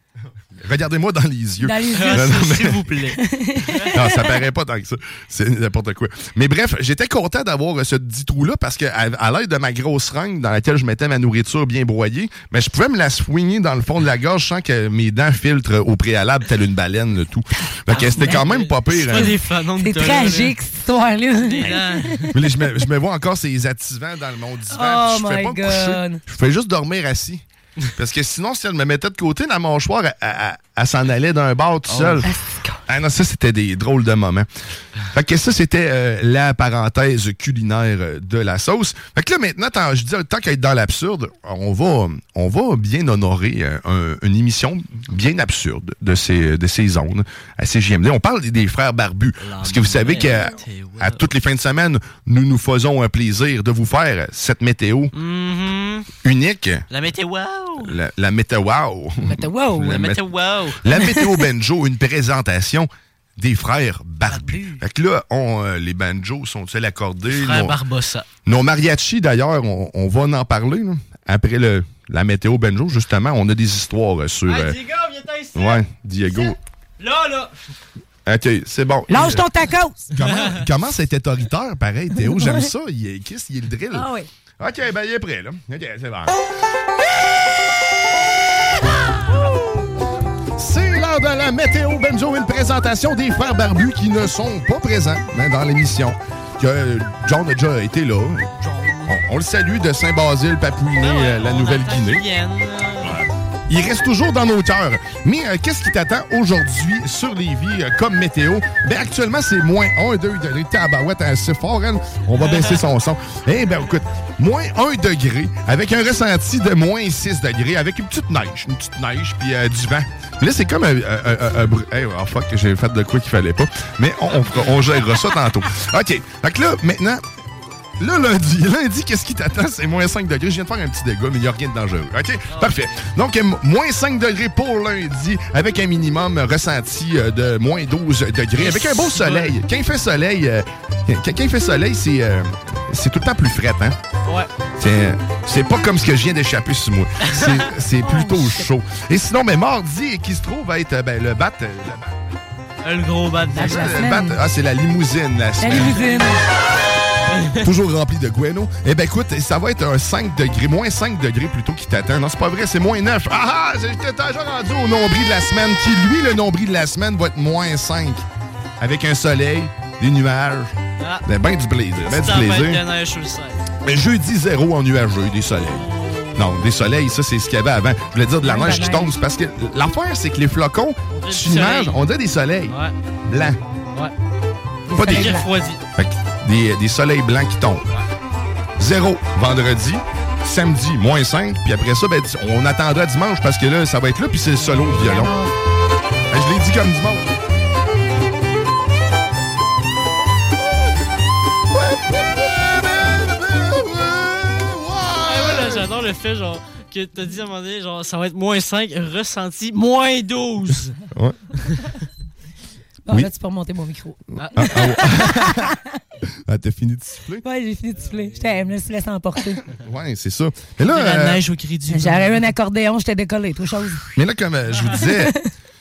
Regardez-moi dans les yeux. Dans les yeux. Non, non, mais- S'il vous plaît. non, ça paraît pas tant que ça. C'est n'importe quoi. Mais bref, j'étais content d'avoir euh, ce petit trou-là parce que à, à l'aide de ma grosse rangue dans laquelle je mettais ma nourriture bien broyée, mais je pouvais me la soigner dans le fond de la gorge sans que mes dents filtrent au préalable telle une baleine, le tout. Fait Ah, que c'était quand même pas pire. hein. C'est tragique, cette histoire-là. Mais là, je, me, je me vois encore Oh ces attivants dans le monde divan. Oh puis je fais my pas me coucher. God. Je fais juste dormir assis. Parce que sinon, si elle me mettait de côté, la mâchoire, elle, elle- elle- elle s'en allait d'un bord tout Oh. seul. Ah, Ah non, ça, c'était des drôles de moments. Fait que ça, c'était euh, la parenthèse culinaire euh, de la sauce. Fait que là, maintenant, tant- je dis, tant qu'à être dans l'absurde, on va, on va bien honorer euh, un- une émission bien absurde de ces, de ces zones à CGMD. On parle des, des frères barbus. Parce que vous savez qu'à à toutes les fins de semaine, nous nous faisons un plaisir de vous faire cette météo unique. Mm-hmm. La météo. La, la météo wow. La mé- météo. La météo banjo, une présentation des frères barbus. Fait que là, on, euh, les banjos sont-ils accordés? Frère Nos- Barbossa. nos mariachis, d'ailleurs, on, on va en parler. là. Après le, la météo banjo, justement, on a des histoires euh, sur... Ah, euh, ouais, Diego. Là, là. OK, c'est bon. Lâche ton tacos! Comment, comment c'est autoritaire, pareil, Théo? J'aime Ouais. ça. Il est, Chris, il est le drill. Ah oui. OK, ben il est prêt, là. OK, c'est bon. C'est l'heure de la météo Benjo, une présentation des frères barbus qui ne sont pas présents hein, dans l'émission. Que John a déjà été là. On, on le salue de Saint-Basile, Papouiné, euh, la Nouvelle-Guinée. Il reste toujours dans nos cœurs. Mais euh, qu'est-ce qui t'attend aujourd'hui sur Lévis euh, comme météo? Ben, actuellement, c'est moins 1 degré de tabarouette assez fort. hein? On va baisser son son. Eh ben écoute, moins 1 degré avec un ressenti de moins 6 degrés avec une petite neige, une petite neige puis euh, du vent. Là, c'est comme euh, un... un- un- un br- hey, oh, fuck, j'ai fait de quoi qu'il fallait pas. Mais on, on, fera- on gérera ça tantôt. OK. Fait que là, maintenant, Là, lundi, lundi, qu'est-ce qui t'attend? C'est moins 5 degrés. Je viens de faire un petit dégât, mais il n'y a rien de dangereux. OK? Parfait. Donc, euh, moins 5 degrés pour lundi, avec un minimum ressenti euh, de moins 12 degrés, avec un beau soleil. Quand il fait soleil, euh, quand quand il fait soleil, c'est euh, c'est tout le temps plus frais, hein? Ouais. C'est- C'est pas comme ce que je viens d'échapper sur moi. C'est- C'est plutôt chaud. Et sinon, mais mardi, qui se trouve être euh, ben, le bat. euh, Le gros bat de Le, le bat ah, c'est la limousine, la semaine. Toujours rempli de gueno. Eh ben écoute, ça va être un 5 degrés, moins 5 degrés plutôt qui t'atteint. Non, c'est pas vrai, c'est moins 9. Ah ah, j'étais déjà rendu au nombril de la semaine qui, lui, le nombril de la semaine va être moins 5. Avec un soleil, des nuages, Ah. ben, ben du plaisir, ben du Tempête plaisir. de neige sur le sel. Mais jeudi, zéro en nuageux, des soleils. Non, des soleils, ça, c'est ce qu'il y avait avant. Je voulais dire de la Oui, neige la qui neige. tombe, c'est parce que l'affaire, c'est que les flocons, dirait tu du imagines, soleil. on dirait des soleils Ouais. blancs. Ouais. Pas des- Qui refroidit. Fait que des, des soleils blancs qui tombent. Zéro vendredi, samedi, moins 5, puis après ça, ben, on attendra dimanche parce que là, ça va être là, puis c'est le solo au violon. Ah. Ben, je l'ai dit comme dimanche. Ah, ouais, là, J'adore le fait, genre, que t'as dit à un moment donné, genre, ça va être moins 5, ressenti moins 12. Ouais. Bon, Oui. là, tu peux remonter mon micro. Ah. Ah, ah, ouais. Ah, t'as fini de siffler? Ouais, j'ai fini de siffler. J'étais, me suis laissé emporter. Ouais, c'est ça. Mais là, De la euh, neige J'avais eu un accordéon, j'étais décollé, tout chose. mais là, comme euh, je vous disais,